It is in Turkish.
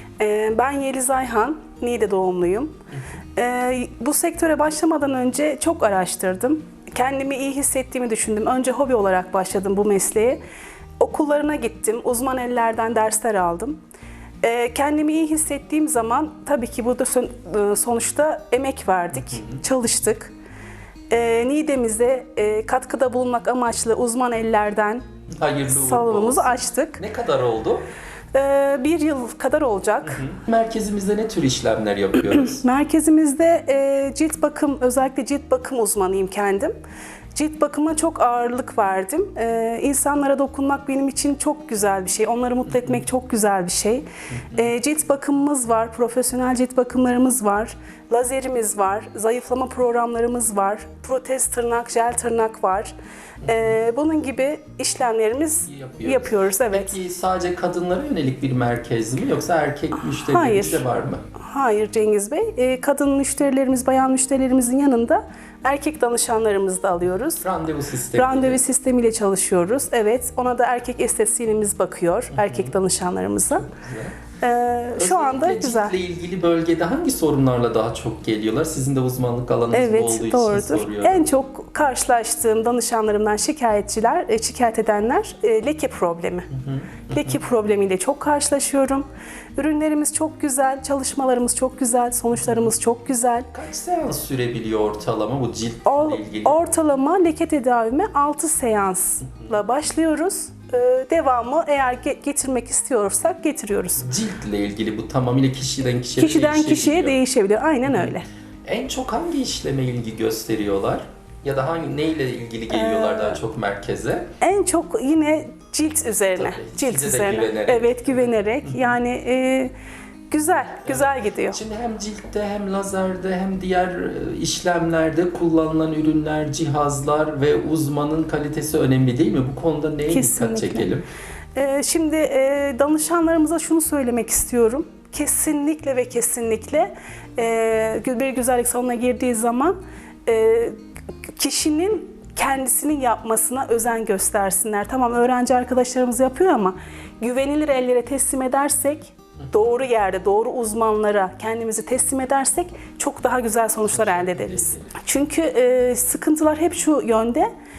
Ee, ben Yeliz Ayhan, Niğde doğumluyum. Ee, bu sektöre başlamadan önce çok araştırdım. Kendimi iyi hissettiğimi düşündüm. Önce hobi olarak başladım bu mesleğe. Okullarına gittim, uzman ellerden dersler aldım. Ee, kendimi iyi hissettiğim zaman tabii ki burada e, sonuçta emek verdik, çalıştık. Ee, Niğde'mize e, katkıda bulunmak amaçlı uzman ellerden Hayırlı salonumuzu açtık. Ne kadar oldu? Ee, bir yıl kadar olacak. Merkezimizde ne tür işlemler yapıyoruz? Merkezimizde e, cilt bakım, özellikle cilt bakım uzmanıyım kendim. Cilt bakıma çok ağırlık verdim. Ee, insanlara dokunmak benim için çok güzel bir şey. Onları mutlu etmek çok güzel bir şey. Ee, cilt bakımımız var, profesyonel cilt bakımlarımız var. Lazerimiz var, zayıflama programlarımız var. Protez tırnak, jel tırnak var. Ee, bunun gibi işlemlerimiz Yapıyoruz. yapıyoruz. Evet. Peki sadece kadınlara yönelik bir merkez mi yoksa erkek müşterilerimiz de var mı? Hayır Cengiz Bey. Ee, Kadın müşterilerimiz, bayan müşterilerimizin yanında erkek danışanlarımızı da alıyoruz. Randevu sistemi. Randevu sistemiyle çalışıyoruz. Evet, ona da erkek estetisyenimiz bakıyor, erkek danışanlarımıza. Ee, şu anda güzel. ilgili bölgede hangi sorunlarla daha çok geliyorlar? Sizin de uzmanlık alanınız Evet, olduğu için doğrudur. soruyorum. En çok karşılaştığım danışanlarımdan şikayetçiler, e, şikayet edenler e, leke problemi. Leke problemiyle çok karşılaşıyorum. Ürünlerimiz çok güzel, çalışmalarımız çok güzel, sonuçlarımız çok güzel. Kaç seans sürebiliyor ortalama bu ciltle Or- ilgili? ortalama leke tedavime 6 seansla başlıyoruz. Ee, devamı eğer ge- getirmek istiyorsak getiriyoruz. Ciltle ilgili bu tamamıyla kişiden kişiye Kişiden kişiye değişebiliyor. değişebiliyor. Aynen öyle. En çok hangi işleme ilgi gösteriyorlar? Ya da hangi neyle ilgili geliyorlar Ee, daha çok merkeze? En çok yine cilt üzerine. Tabii, cilt üzerine. güvenerek. Evet, güvenerek. Yani e, güzel, güzel gidiyor. Şimdi hem ciltte hem lazerde hem diğer e, işlemlerde kullanılan ürünler, cihazlar ve uzmanın kalitesi önemli değil mi? Bu konuda neye dikkat Kesinlikle. çekelim? Ee, şimdi e, danışanlarımıza şunu söylemek istiyorum. Kesinlikle ve kesinlikle e, bir güzellik salonuna girdiği zaman e, kişinin kendisinin yapmasına özen göstersinler. Tamam öğrenci arkadaşlarımız yapıyor ama güvenilir ellere teslim edersek doğru yerde, doğru uzmanlara kendimizi teslim edersek çok daha güzel sonuçlar elde ederiz. Çünkü e, sıkıntılar hep şu yönde.